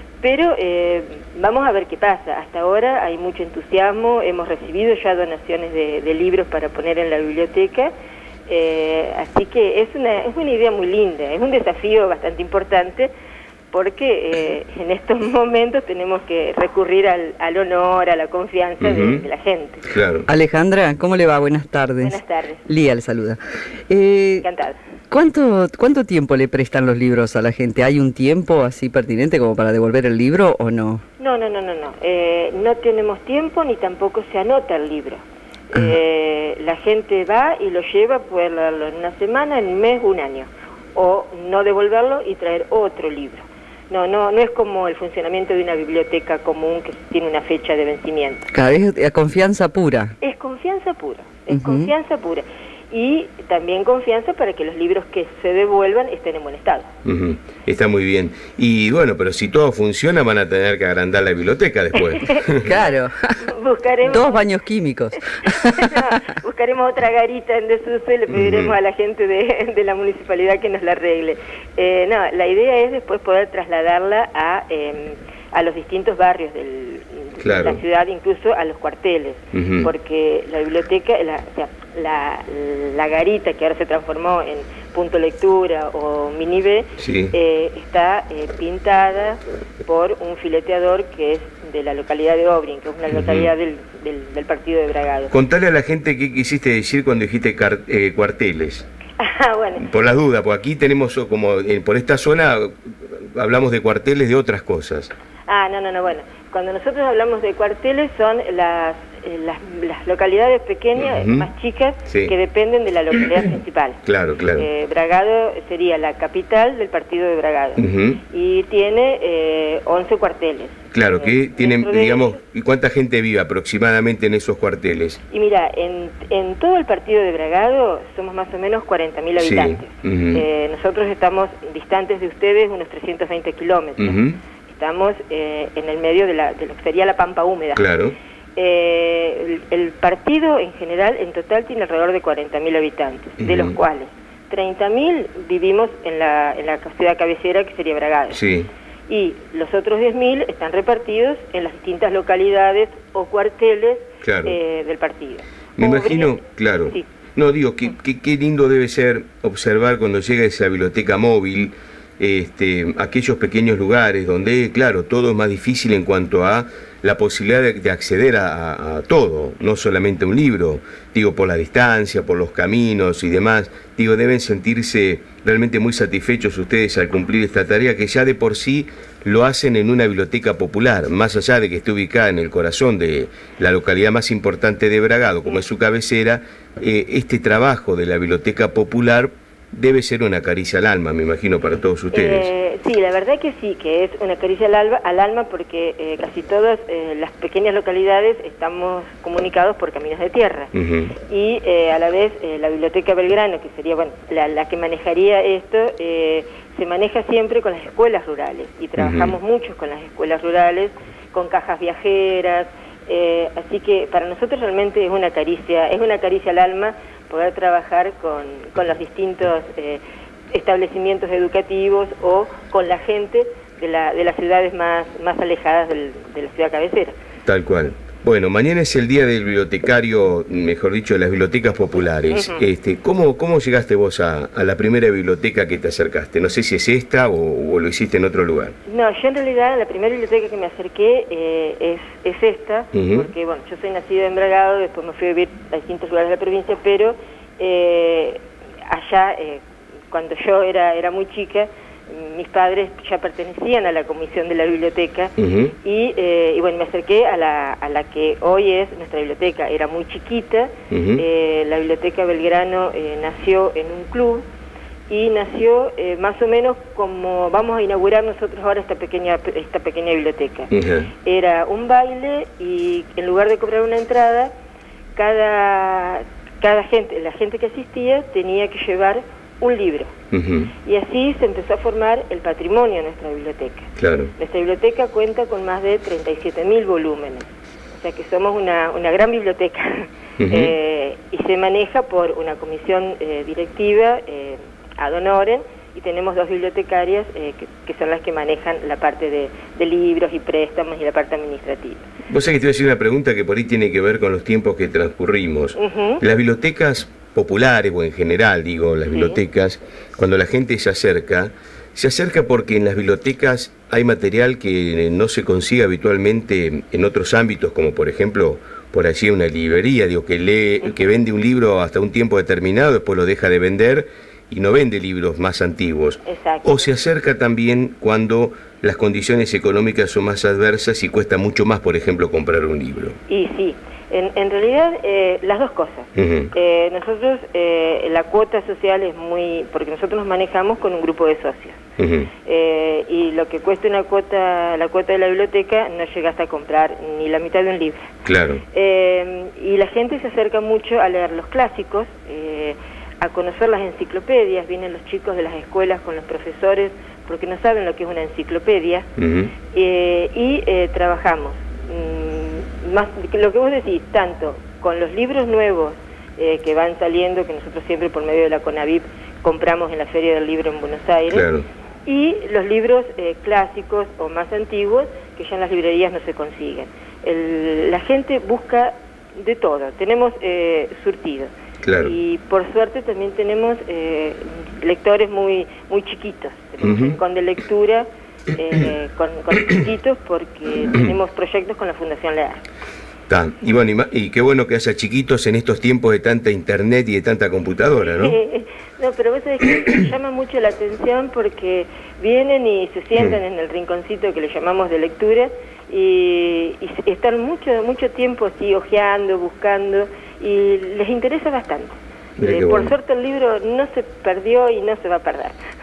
Pero eh, vamos a ver qué pasa. Hasta ahora hay mucho entusiasmo, hemos recibido ya donaciones de, libros para poner en la biblioteca, eh, así que es una, es una idea muy linda, es un desafío bastante importante porque eh, en estos momentos tenemos que recurrir al, honor, a la confianza de, la gente. Claro. Alejandra, ¿cómo le va? Buenas tardes. Buenas tardes. Lía le saluda. Eh, Encantada. ¿cuánto, ¿Cuánto tiempo le prestan los libros a la gente? ¿Hay un tiempo así pertinente como para devolver el libro o no? No, no, no, no, no. Eh, no tenemos tiempo ni tampoco se anota el libro. Eh, la gente va y lo lleva, puede leerlo en una semana, en un mes, un año. O no devolverlo y traer otro libro. No, no, no es como el funcionamiento de una biblioteca común que tiene una fecha de vencimiento. Cada vez es confianza pura. Es confianza pura, es confianza pura. Y también confianza para que los libros que se devuelvan estén en buen estado. Está muy bien. Y bueno, pero si todo funciona van a tener que agrandar la biblioteca después. claro. buscaremos... Dos baños químicos. buscaremos otra garita en desuso y le pediremos a la gente de, la municipalidad que nos la arregle. Eh, no, la idea es después poder trasladarla a... Em, a los distintos barrios de la ciudad, incluso a los cuarteles, porque la biblioteca, la, la, la, garita que ahora se transformó en punto lectura o mini B, eh, está eh, pintada por un fileteador que es de la localidad de Obrin, que es una localidad del, del, partido de Bragado. Contale a la gente qué quisiste decir cuando dijiste eh, cuarteles. Ah, bueno. Por las dudas, porque aquí tenemos como, por esta zona hablamos de cuarteles de otras cosas. Ah, no, no, no, bueno. Cuando nosotros hablamos de cuarteles son las, eh, las, localidades pequeñas, más chicas, que dependen de la localidad principal. Claro, claro. Eh, Bragado sería la capital del partido de Bragado y tiene eh, 11 cuarteles. Claro, que eh, tienen, digamos, ¿y cuánta gente vive aproximadamente en esos cuarteles? Y mira, en, en todo el partido de Bragado somos más o menos 40.000 habitantes. nosotros estamos distantes de ustedes unos 320 kilómetros estamos eh, en el medio de, la, de lo que sería la pampa húmeda. Claro. Eh, el, partido en general, en total, tiene alrededor de 40.000 habitantes, de los cuales 30.000 vivimos en la, en la ciudad cabecera, que sería Bragado. Sí. Y los otros 10.000 están repartidos en las distintas localidades o cuarteles eh, del partido. Me imagino, claro. No, digo, qué, qué lindo debe ser observar cuando llega esa biblioteca móvil, este, aquellos pequeños lugares donde, claro, todo es más difícil en cuanto a la posibilidad de, acceder a, todo, no solamente un libro, digo, por la distancia, por los caminos y demás, digo, deben sentirse realmente muy satisfechos ustedes al cumplir esta tarea que ya de por sí lo hacen en una biblioteca popular, más allá de que esté ubicada en el corazón de la localidad más importante de Bragado, como es su cabecera, eh, este trabajo de la biblioteca popular debe ser una caricia al alma, me imagino, para todos ustedes. Eh, sí, la verdad que sí, que es una caricia al alma, al alma porque eh, casi todas eh, las pequeñas localidades estamos comunicados por caminos de tierra. Y a la vez la Biblioteca Belgrano, que sería bueno, la, que manejaría esto, se maneja siempre con las escuelas rurales y trabajamos mucho con las escuelas rurales, con cajas viajeras, así que para nosotros realmente es una caricia, es una caricia al alma poder trabajar con, con los distintos eh, establecimientos educativos o con la gente de, la, de las ciudades más, más alejadas del, de la ciudad cabecera. Tal cual. Bueno, mañana es el día del bibliotecario, mejor dicho, de las bibliotecas populares. este, ¿cómo, ¿Cómo llegaste vos a, la primera biblioteca que te acercaste? No sé si es esta o, lo hiciste en otro lugar. No, yo en realidad la primera biblioteca que me acerqué eh, es, es, esta, porque bueno, yo soy nacido en Bragado, después me fui a vivir a distintos lugares de la provincia, pero eh, allá, eh, cuando yo era, era muy chica, mis padres ya pertenecían a la comisión de la biblioteca eh, y, bueno, me acerqué a la, a la que hoy es nuestra biblioteca. Era muy chiquita, eh, la biblioteca Belgrano eh, nació en un club y nació más o menos como vamos a inaugurar nosotros ahora esta pequeña esta pequeña biblioteca. Era un baile y en lugar de cobrar una entrada, cada cada gente, la gente que asistía tenía que llevar un libro. Y así se empezó a formar el patrimonio de nuestra biblioteca. Claro. Nuestra biblioteca cuenta con más de 37.000 volúmenes, o sea que somos una, una gran biblioteca eh, y se maneja por una comisión eh, directiva eh, ad honorem y tenemos dos bibliotecarias eh, que, son las que manejan la parte de, libros y préstamos y la parte administrativa. Vos sabés que te voy a decir una pregunta que por ahí tiene que ver con los tiempos que transcurrimos. Las bibliotecas populares o en general, digo, las bibliotecas, cuando la gente se acerca, se acerca porque en las bibliotecas hay material que no se consigue habitualmente en otros ámbitos, como por ejemplo por allí una librería, digo, que lee, que vende un libro hasta un tiempo determinado, después lo deja de vender y no vende libros más antiguos. O se acerca también cuando las condiciones económicas son más adversas y cuesta mucho más, por ejemplo, comprar un libro. Y sí, en, realidad, eh, las dos cosas. Eh, nosotros, eh, la cuota social es muy... porque nosotros nos manejamos con un grupo de socios. Eh, y lo que cuesta una cuota, la cuota de la biblioteca, no llegas a comprar ni la mitad de un libro. Claro. Eh, y la gente se acerca mucho a leer los clásicos, eh, a conocer las enciclopedias. Vienen los chicos de las escuelas con los profesores porque no saben lo que es una enciclopedia. y trabajamos. Más lo que vos decís, tanto con los libros nuevos que van saliendo, que nosotros siempre por medio de la CONAVIP compramos en la Feria del Libro en Buenos Aires. Y los libros eh, clásicos o más antiguos que ya en las librerías no se consiguen. la gente busca de todo, tenemos eh, surtido. Y por suerte también tenemos eh, lectores muy muy chiquitos, con de lectura con, con chiquitos porque tenemos proyectos con la Fundación Lear. Y bueno, y, qué bueno que haya chiquitos en estos tiempos de tanta internet y de tanta computadora, ¿no? no, pero vos sabés que llama mucho la atención porque vienen y se sientan mm. en el rinconcito que le llamamos de lectura y, están mucho, mucho tiempo así ojeando, buscando y les interesa bastante. Eh, por suerte el libro no se perdió y no se va a perder.